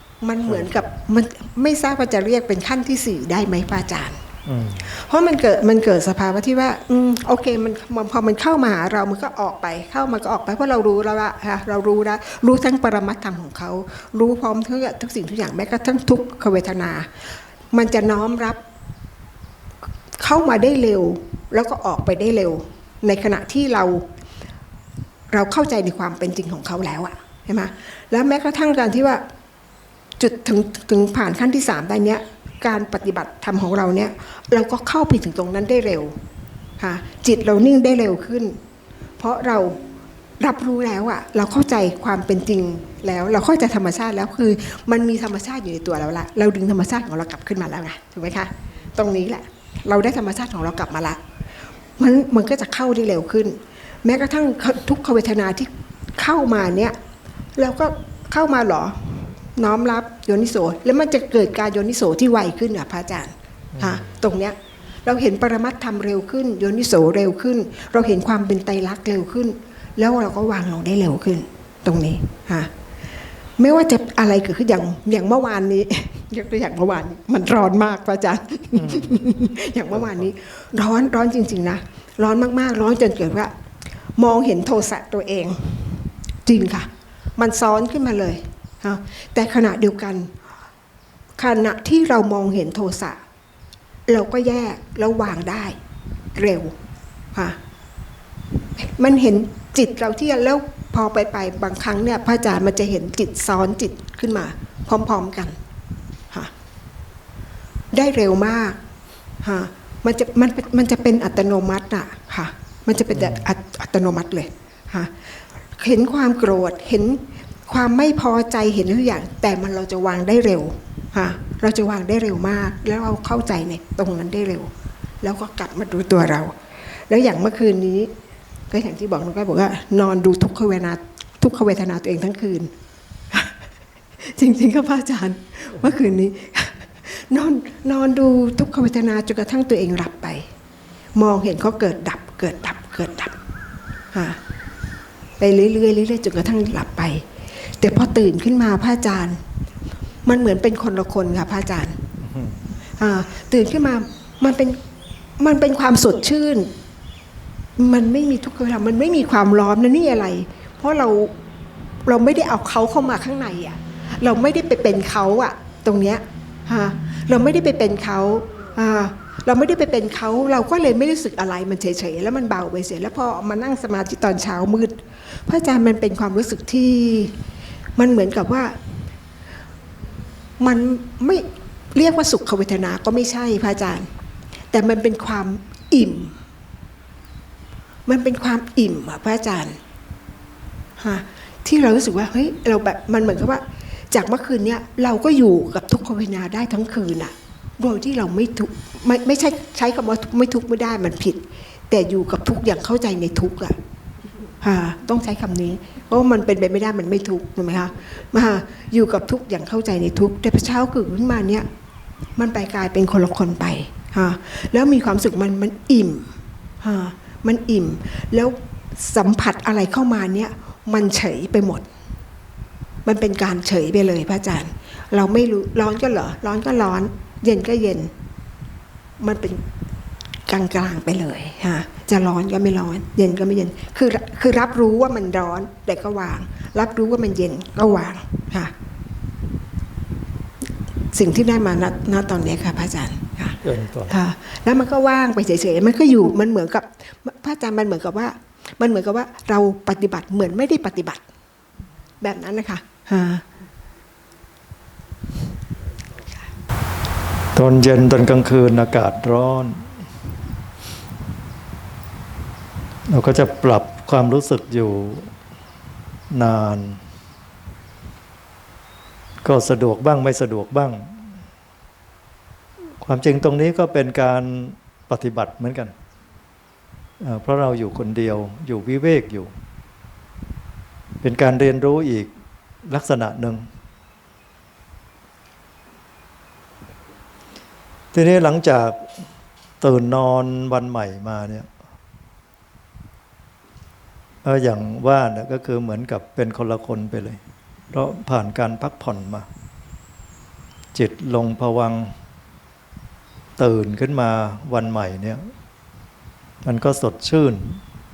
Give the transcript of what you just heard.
มันเหมือนกับมันไม่ทราบว่าจะเรียกเป็นขั้นที่สี่ได้ไหมพระอาจารย์อืมเพราะมันเกิดมันเกิดสภาวะที่ว่าอืมโอเคมันมันพอมันเข้ามาหาเรามันก็ออกไปเข้ามาก็ออกไปเพราะเรารู้แล้วละค่ะเรารู้แล้วรู้ทั้งปรมัตถธรรมของเขา รู้พร้อมทั้งทุกสิ่งทุกอย่างแม้กระทั่งทุกขเวทนา มันจะน้อมรับเข้ามาได้เร็ว แล้วก็ออกไปได้เร็ว ในขณะที่เราเราเข้าใจในความเป็นจริงของเขาแล้วอะใช่ไหมแล้วแม้กระทั่งการที่ว่าจุดถึงถึงผ่านขั้นที่สามได้เนี้ยการปฏิบัติธรรมของเราเนี่ย เราก็เข้าไปถึงตรงนั้นได้เร็วค่ะจิตเรานิ่งได้เร็วขึ้น เพราะเรา รับรู้แล้วอะเราเข้าใจความเป็นจริงแล้ว เราเข้าใจธรรมชาติแล้วคือ มันมีธรรมชาติอยู่ในตัวเราละเราดึงธรรมชาติของเรากลับขึ้นมาแล้วไงถูกไหมคะตรงนี้แหละ เราได้ธรรมชาติของเรากลับมาละมันมันก็จะเข้าได้เร็วขึ้น แม้กระทั่งทุกขเวทนาที่เข้ามาเนี่ยเราก็เข้ามาเหรอ น้อมรับโยนิโสแล้วมันจะเกิดการโยนิโสที่ไวขึ้นอะพระอาจารย์ฮะตรงเนี้ยเราเห็นปรมัตถธรรมเร็วขึ้นโยนิโสเร็วขึ้น เราเห็นความเป็นไตรลักษณ์เร็วขึ้น แล้วเราก็วางลงได้เร็วขึ้น ตรงนี้ฮะไม่ว่าจะอะไรเกิดขึ้นอย่างอย่างเมื่อวานนี้ยกตัวอย่างเมื่อวานนี้มันร้อนมากพระอาจารย์อย่างเมื่อวานนี้ ร้อนร้อนจริง ๆ นะร้อนมากๆ ร้อนจนเกิดว่า มองเห็นโทสะตัวเอง จริงค่ะ มันซ้อนขึ้นมาเลยฮะแต่ขณะเดียวกัน ขณะที่เรามองเห็นโทสะเราก็แยกแล้ววางได้ เร็วค่ะมันเห็น จิตเราที่แล้วพอไปไปๆบางครั้งเนี่ยพระอาจารย์มันจะเห็นจิตซ้อนจิตขึ้นมา พร้อม ๆกันค่ะได้เร็วมากค่ะมันจะมันมันจะเป็นอัตโนมัติอะค่ะ มันจะเป็นแบบอัตอัตโนมัติเลยค่ะเห็นความโกรธเห็นความไม่พอใจเห็นทุกอย่าง แต่มันเราจะวางได้เร็วค่ะเราจะวางได้เร็วมาก แล้วเราเข้าใจในตรงนั้นได้เร็ว แล้วก็กลับมาดูตัวเรา แล้วอย่างเมื่อคืนนี้ ก็อย่างที่บอกน้องก้อยบอกว่า นอนดูทุกขเวทนาทุกขเวทนาตัวเองทั้งคืน จริงๆครับพระอาจารย์เมื่อคืนนี้ นอนนอนดูทุกขเวทนาจนกระทั่งตัวเองหลับไป มองเห็นเขาเกิดดับ เกิดดับเกิดดับไปเรื่อยๆเรื่อยๆจนกระทั่งหลับไป แต่พอตื่นขึ้นมาพระอาจารย์ มันเหมือนเป็นคนละคนค่ะพระอาจารย์ตื่นขึ้นมามันเป็นมันเป็นความสดชื่น มันไม่มีทุกข์เวลามันไม่มีความร้อนนะนี่อะไร เพราะเราเราไม่ได้เอาเขาเข้ามาข้างในอะเราไม่ได้ไปเป็นเขาอะ ตรงเนี้ยฮะเราไม่ได้ไปเป็นเขาอ่าเราไม่ได้ไปเป็นเขาเราก็เลยไม่รู้สึกอะไรมันเฉยๆแล้วมันเบาไปเสียแล้วพอมานั่งสมาธิตอนเช้ามืดพระอาจารย์มันเป็นความรู้สึกที่มันเหมือนกับว่า มันไม่เรียกว่าสุขเวทนาก็ไม่ใช่พระอาจารย์ แต่มันเป็นความอิ่ม มันเป็นความอิ่มอะพระอาจารย์ฮะที่เรารู้สึกว่าเฮ้ยเราแบบมันเหมือนกับว่า จากเมื่อคืนเนี้ยเราก็อยู่กับทุกขเวนาได้ทั้งคืนอะโดยที่เราไม่ทุกไม่ไม่ใช่ใช้คำว่าไม่ทุกไม่ได้มันผิด แต่อยู่กับทุกอย่างเข้าใจในทุกอะฮะต้องใช้คำนี้ เพราะว่ามันเป็นไปไม่ได้มันไม่ทุกถูกไหมคะมาอยู่กับทุกอย่างเข้าใจในทุกแต่พอเช้าตื่นขึ้นมาเนี้ยมันไปกลายเป็นคนละคนไปฮะแล้วมีความสึกมันมันอิ่มฮะ มันอิ่ม แล้วสัมผัสอะไรเข้ามาเนี้ยมันเฉยไปหมด มันเป็นการเฉยไปเลยพระอาจารย์ เราไม่รู้ร้อนก็เหรอร้อนก็ร้อน เย็นก็เย็น มันเป็นกลางๆไปเลยฮะจะร้อนก็ไม่ร้อน เย็นก็ไม่เย็น คือคือรับรู้ว่ามันร้อนแต่ก็วาง รับรู้ว่ามันเย็นก็วางค่ะสิ่งที่ได้มาณตอนนี้ค่ะพระอาจารย์ เกินก่อนค่ะ แล้วมันก็ว่างไปเฉยๆมันก็อยู่มันเหมือนกับพระอาจารย์มันเหมือนกับว่า มันเหมือนกับว่าเราปฏิบัติเหมือนไม่ได้ปฏิบัติ แบบนั้นนะคะฮะตอนเย็นตอนกลางคืนอากาศร้อน เราก็จะปรับความรู้สึกอยู่นาน ก็สะดวกบ้างไม่สะดวกบ้าง ความจริงตรงนี้ก็เป็นการปฏิบัติเหมือนกัน เพราะเราอยู่คนเดียวอยู่วิเวกอยู่ เป็นการเรียนรู้อีกลักษณะหนึ่ง ทีนี้หลังจากตื่นนอนวันใหม่มาเนี่ยเอออย่างว่านะก็คือเหมือนกับเป็นคนละคนไปเลย เพราะผ่านการพักผ่อนมา จิตลงผวัง ตื่นขึ้นมาวันใหม่เนี่ย มันก็สดชื่น